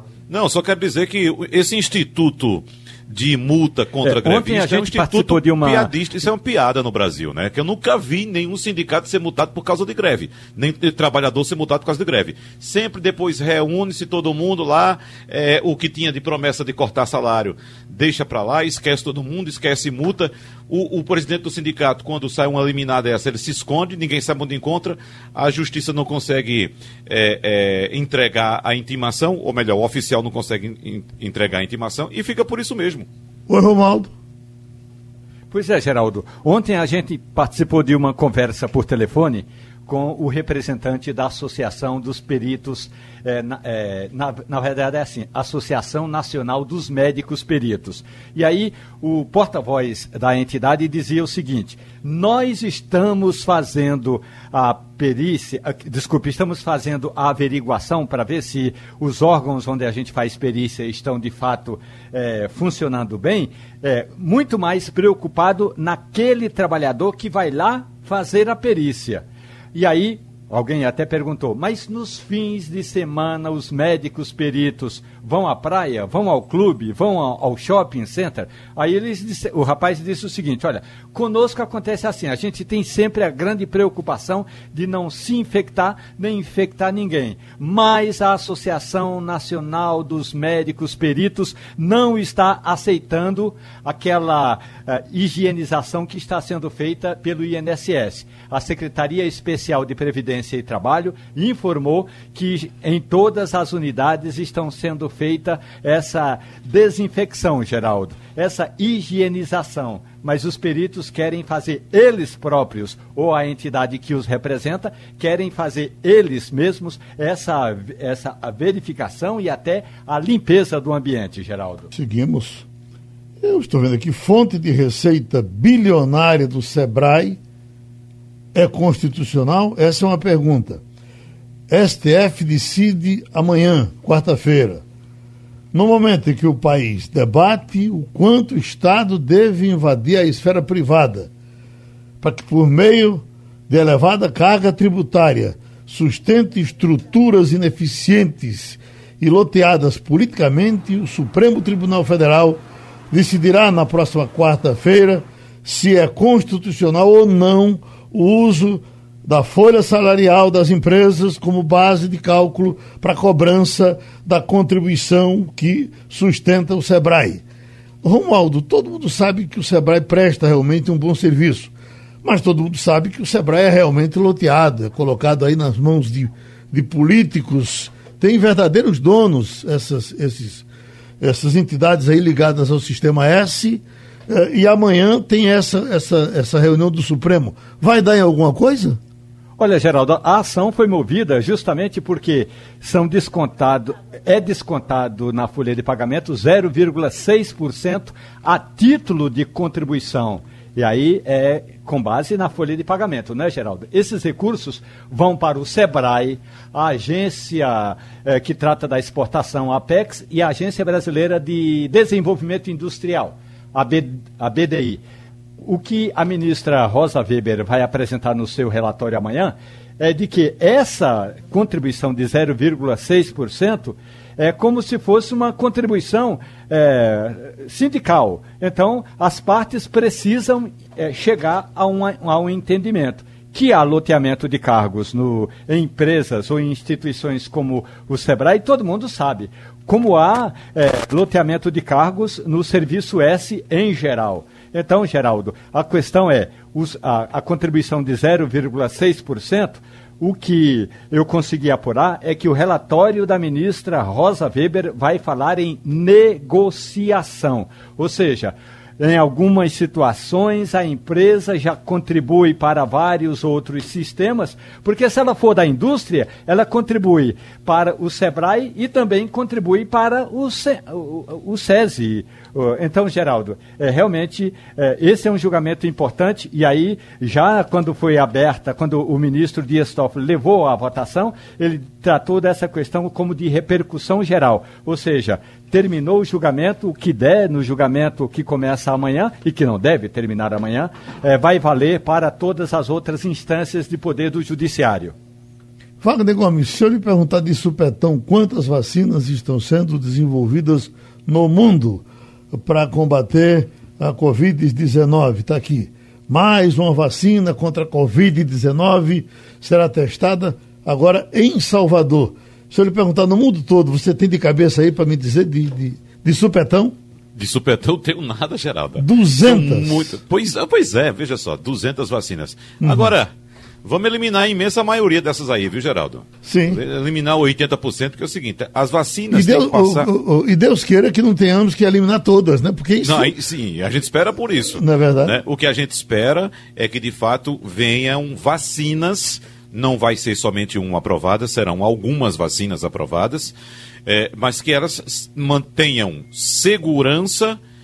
Não, só quero dizer que esse instituto de multa contra é, grevistas. a gente é um participou de uma piadista, isso é uma piada no Brasil, né? Que eu nunca vi nenhum sindicato ser multado por causa de greve, nem trabalhador ser multado por causa de greve. Sempre depois reúne-se todo mundo lá, é, o que tinha de promessa de cortar salário, deixa para lá, esquece todo mundo, esquece multa. O, o, presidente do sindicato, quando sai uma liminar dessa, ele se esconde, ninguém sabe onde encontra, a justiça não consegue é, é, entregar a intimação, ou melhor, o oficial não consegue in, entregar a intimação, e fica por isso mesmo. Oi, Romaldo. Pois é, Geraldo. Ontem a gente participou de uma conversa por telefone com o representante da Associação dos Peritos, é, na, é, na, na, verdade é assim, Associação Nacional dos Médicos Peritos. E aí o porta-voz da entidade dizia o seguinte: nós estamos fazendo a perícia, desculpe, estamos fazendo a averiguação para ver se os órgãos onde a gente faz perícia estão de fato é, funcionando bem, é, muito mais preocupado naquele trabalhador que vai lá fazer a perícia. E aí Alguém até perguntou, mas nos fins de semana os médicos peritos vão à praia, vão ao clube, vão ao, shopping center? Aí eles disse, o rapaz disse o seguinte: olha, conosco acontece assim, a gente tem sempre a grande preocupação de não se infectar nem infectar ninguém. Mas a Associação Nacional dos Médicos Peritos não está aceitando aquela uh, higienização que está sendo feita pelo INSS. A Secretaria Especial de Previdência e Trabalho informou que em todas as unidades estão sendo feita essa desinfecção, Geraldo, essa higienização. Mas os peritos querem fazer eles próprios, ou a entidade que os representa, querem fazer eles mesmos essa, essa verificação e até a limpeza do ambiente, Geraldo. Seguimos. Eu estou vendo aqui fonte de receita bilionária do Sebrae é constitucional? Essa é uma pergunta. STF decide amanhã, quarta-feira. No momento em que o país debate o quanto o Estado deve invadir a esfera privada, para que, por meio de elevada carga tributária, sustente estruturas ineficientes e loteadas politicamente, o Supremo Tribunal Federal decidirá na próxima quarta-feira se é constitucional ou não o uso da folha salarial das empresas como base de cálculo para cobrança da contribuição que sustenta o Sebrae. Romualdo, todo mundo sabe que o Sebrae presta realmente um bom serviço, mas todo mundo sabe que o Sebrae é realmente loteado, é colocado aí nas mãos de, de políticos, tem verdadeiros donos essas, esses, essas entidades aí ligadas ao sistema S é, e amanhã tem essa, essa, essa reunião do Supremo. Vai dar em alguma coisa? Olha, Geraldo, a ação foi movida justamente porque são descontado, é descontado na folha de pagamento 0,6% a título de contribuição. E aí é com base na folha de pagamento, né, Geraldo? Esses recursos vão para o SEBRAE, a agência é, que trata da exportação Apex e a Agência Brasileira de Desenvolvimento Industrial a, B, a BDI. O que a ministra Rosa Weber vai apresentar no seu relatório amanhã é de que essa contribuição de 0,6% é como se fosse uma contribuição é, sindical. Então, as partes precisam é, chegar a, a um entendimento que há loteamento de cargos no, em empresas ou em instituições como o SEBRAE, todo mundo sabe como há é, loteamento de cargos no serviço S em geral. Então, Geraldo, a questão é os, a, a contribuição de 0,6%. O que eu consegui apurar é que o relatório da ministra Rosa Weber vai falar em negociação. Ou seja, em algumas situações, a empresa já contribui para vários outros sistemas, porque se ela for da indústria, ela contribui para o SEBRAE e também contribui para o, SESI, então, Geraldo, é, realmente é, esse é um julgamento importante e aí, já quando foi aberta, quando o ministro Dias Toffoli levou à votação, ele tratou dessa questão como de repercussão geral, ou seja, terminou o julgamento, o que der no julgamento que começa amanhã e que não deve terminar amanhã, é, vai valer para todas as outras instâncias de poder do judiciário. Wagner Gomes, se eu lhe perguntar de supetão quantas vacinas estão sendo desenvolvidas no mundo, para combater a Covid-19. Está aqui. Mais uma vacina contra a Covid-19 será testada agora em Salvador. Se eu lhe perguntar no mundo todo, você tem de cabeça aí para me dizer de, de, de supetão? De supetão tenho nada, Geraldo. 200? Muito, pois, pois é, veja só, 200 vacinas. Uhum. Agora, Vamos eliminar a imensa maioria dessas aí, viu, Geraldo? Sim. Eliminar 80%, que é o seguinte, as vacinas e Deus, passar... o, o, e Deus queira que não tenhamos que eliminar todas, né? Porque isso... Não, sim, a gente espera por isso. Não é verdade? Né? O que a gente espera é que, de fato, venham vacinas não vai ser somente uma aprovada, serão algumas vacinas aprovadas, é, mas que elas mantenham segurança